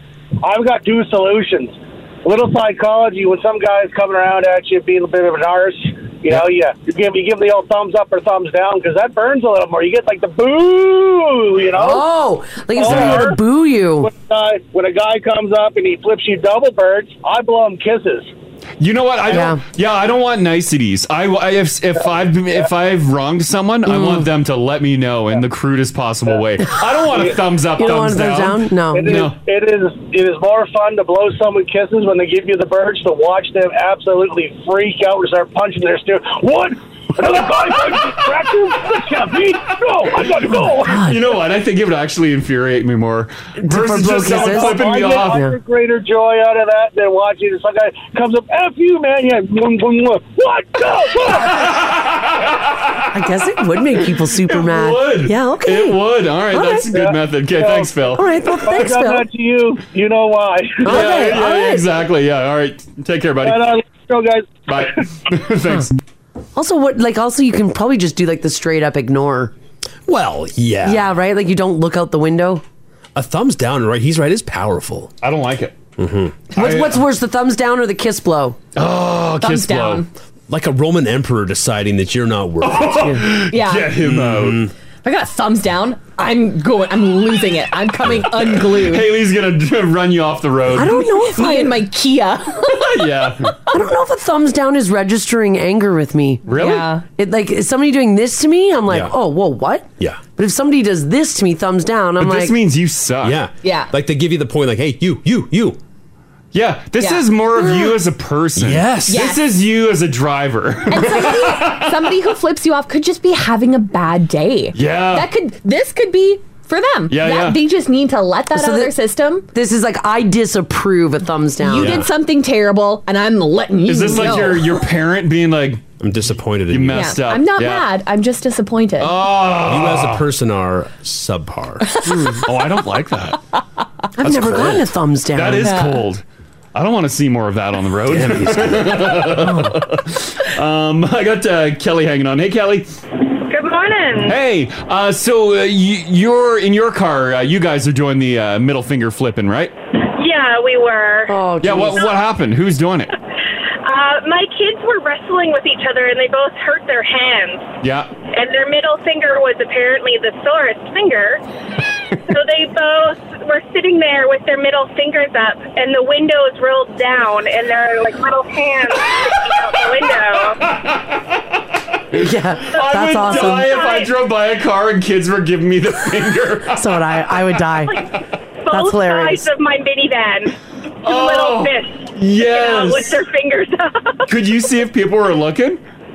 I've got two solutions. Little psychology, when some guy's coming around at you being a bit of an arse, you know, you, you, give, you give the old thumbs up or thumbs down because that burns a little more. You get like the boo, you know? Oh, like if somebody were Or- to boo you, When, a guy when a guy comes up and he flips you double birds, I blow him kisses. You know what? I don't. Yeah. Yeah, I don't want niceties. I, I- if if I've if I've wronged someone, I Mm. want them to let me know in the crudest possible way. I don't want a thumbs up, you don't want thumbs to thumbs down. down. No, It is, Um, No. it is it is more fun to blow someone kisses when they give you the birds to watch them absolutely freak out and start punching their steer. What? Another guy punching tractor? That can't be. No, I gotta go. You know what? I think it would actually infuriate me more versus blow just someone kisses? flipping I me get, off. I get greater joy out of that than watching some guy comes up. F you, man. Yeah. Boom, boom, boom. What? No, what? I guess it would make people super mad. Would. Yeah, okay. It would. All right, All that's a right. good method. Okay, Yeah. thanks, Phil. All right, well, thanks, If I Bill. done that to you. You know why. Yeah, Okay, yeah, all right. exactly. Yeah. All right. Take care, buddy. and, uh, so, guys, Bye. Thanks. Also, what like also you can probably just do like the straight up ignore. Well, yeah. Yeah, right. Like you don't look out the window. A thumbs down, right? He's right, is powerful. I don't like it. What's, I- uh, what's worse, the thumbs down or the kiss blow? Oh, Thumbs kiss blow. down. Like a Roman emperor deciding that you're not worth it. Yeah. Get him out. If I got a thumbs down, I'm going. I'm losing it. I'm coming unglued. Haley's gonna d- run you off the road. I don't know if Me I, and my Kia. yeah. I don't know if a thumbs down is registering anger with me. Really? Yeah. It like is somebody doing this to me? I'm like, Yeah. oh, whoa, what? Yeah. But if somebody does this to me, thumbs down. I'm But like, this means you suck. Yeah. Yeah. Like they give you the point, like, hey, you, you, you. Yeah. This Yeah. is more of you as a person. Yes. Yes. This is you as a driver. somebody, somebody who flips you off could just be having a bad day. Yeah. That could. This could be for them. Yeah, That- yeah. They just need to let that So out of that- their system. this is like I disapprove a thumbs down. You did something terrible, and I'm letting you. is this know. like your your parent being like, I'm disappointed in You you. messed Yeah. stuff. I'm not Yeah. mad. I'm just disappointed. oh, You as a person are subpar. oh, I don't like that. I've never cold. gotten a thumbs down. That is cold. I don't want to see more of that on the road. um, I got uh, Kelly hanging on. Hey, Kelly. Good morning. Hey. Uh, so uh, you, you're in your car. Uh, you guys are doing the uh, middle finger flipping, right? Yeah, we were. Oh, Yeah. What geez. What happened? Who's doing it? Uh, my kids were wrestling with each other and they both hurt their hands. Yeah. And their middle finger was apparently the sorest finger. so they both were sitting there with their middle fingers up, and the window is rolled down, and their like little hands sticking out the window. Yeah, I that's would awesome. die if I drove by a car and kids were giving me the finger. so would I. I would die. Both hilarious. sides of my minivan, two Oh, little fists uh, Yes. with their fingers up. Could you see if people were looking?